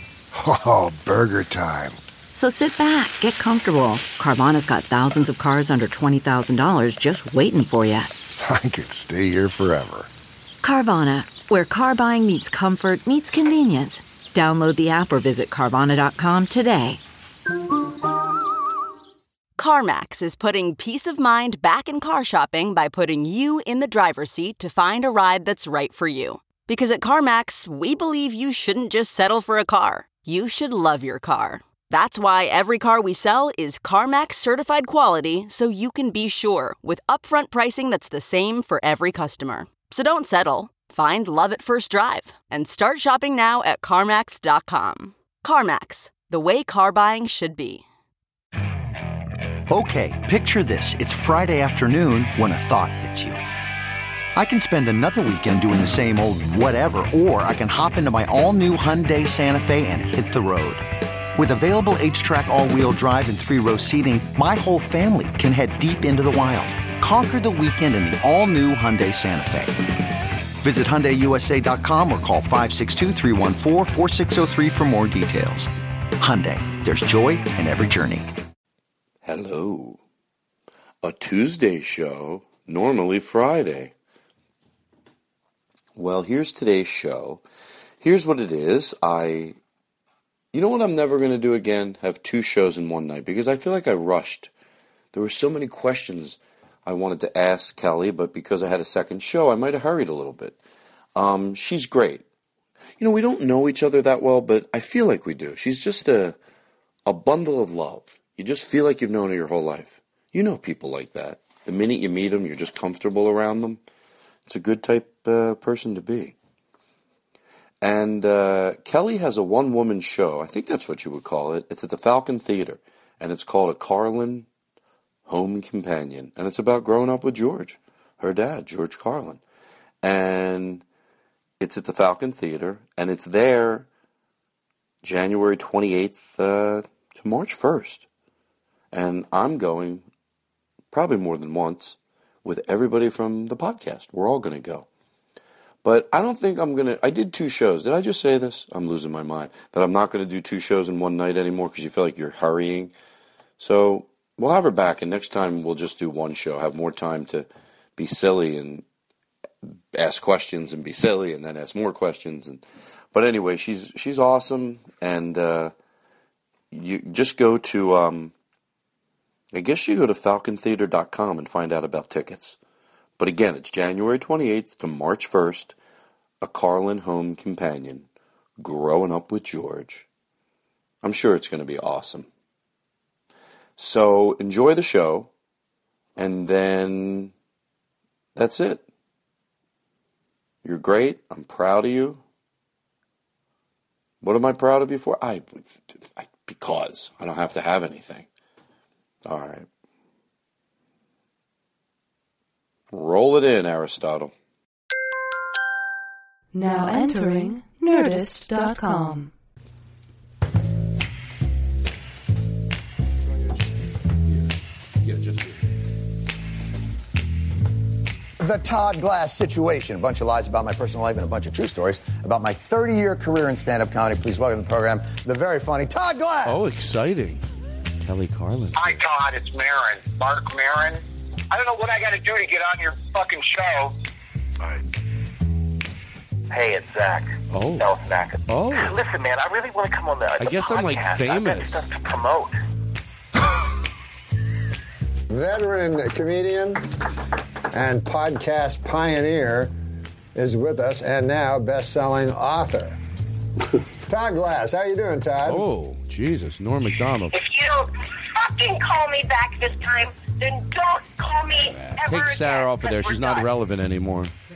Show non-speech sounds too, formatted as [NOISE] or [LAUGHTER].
Oh, burger time. So sit back, get comfortable. Carvana's got thousands of cars under $20,000 just waiting for you. [LAUGHS] I could stay here forever. Carvana, where car buying meets comfort, meets convenience. Download the app or visit Carvana.com today. CarMax is putting peace of mind back in car shopping by putting you in the driver's seat to find a ride that's right for you. Because at CarMax, we believe you shouldn't just settle for a car, you should love your car. That's why every car we sell is CarMax certified quality so you can be sure with upfront pricing that's the same for every customer. So don't settle. Find love at first drive and start shopping now at CarMax.com. CarMax, the way car buying should be. Okay, picture this. It's Friday afternoon when a thought hits you. I can spend another weekend doing the same old whatever, or I can hop into my all new Hyundai Santa Fe and hit the road. With available H track, all wheel drive, and three row seating, my whole family can head deep into the wild. Conquer the weekend in the all new Hyundai Santa Fe. Visit HyundaiUSA.com or call 562 for more details. Hyundai, there's joy in every journey. Hello. A Tuesday show, normally Friday. Well, here's today's show. Here's what it is. I, you know what I'm never going to do again? Have two shows in one night because I feel like I rushed. There were so many questions I wanted to ask Kelly, but because I had a second show, I might have hurried a little bit. Um, she's great. You know, we don't know each other that well, but I feel like we do. She's just a, a bundle of love. You just feel like you've known her your whole life. You know people like that. The minute you meet them, you're just comfortable around them. It's a good type uh, person to be. And uh, Kelly has a one woman show. I think that's what you would call it. It's at the Falcon Theater, and it's called A Carlin Home Companion. And it's about growing up with George, her dad, George Carlin. And it's at the Falcon Theater, and it's there January 28th uh, to March 1st. And I'm going probably more than once with everybody from the podcast. We're all going to go. But I don't think I'm going to. I did two shows. Did I just say this? I'm losing my mind. That I'm not going to do two shows in one night anymore because you feel like you're hurrying. So we'll have her back, and next time we'll just do one show. Have more time to be silly and ask questions and be silly, and then ask more questions. And but anyway, she's she's awesome, and uh, you just go to. Um, I guess you go to falcontheater.com and find out about tickets. But again, it's January 28th to March 1st, A Carlin Home Companion, Growing Up with George. I'm sure it's going to be awesome. So enjoy the show, and then that's it. You're great. I'm proud of you. What am I proud of you for? I, I because I don't have to have anything. All right. Roll it in, Aristotle. Now entering Nerdist.com. The Todd Glass situation. A bunch of lies about my personal life and a bunch of true stories about my 30 year career in stand up comedy. Please welcome to the program the very funny Todd Glass. Oh, exciting. Kelly Carlin. Hi, Todd. It's Maron. Marc Maron. I don't know what I got to do to get on your fucking show. Hey, it's Zach. Oh. Galifianakis. Oh. [SIGHS] Listen, man, I really want to come on the. I the guess I'm, like, famous. I've got famous. stuff to promote. [LAUGHS] veteran comedian and podcast pioneer is with us, and now best-selling author. [LAUGHS] Todd Glass, how you doing, Todd? Oh, Jesus. Norm Macdonald. If you don't fucking call me back this time, then don't call me ever Take Sarah again, off of there. She's not done. relevant anymore.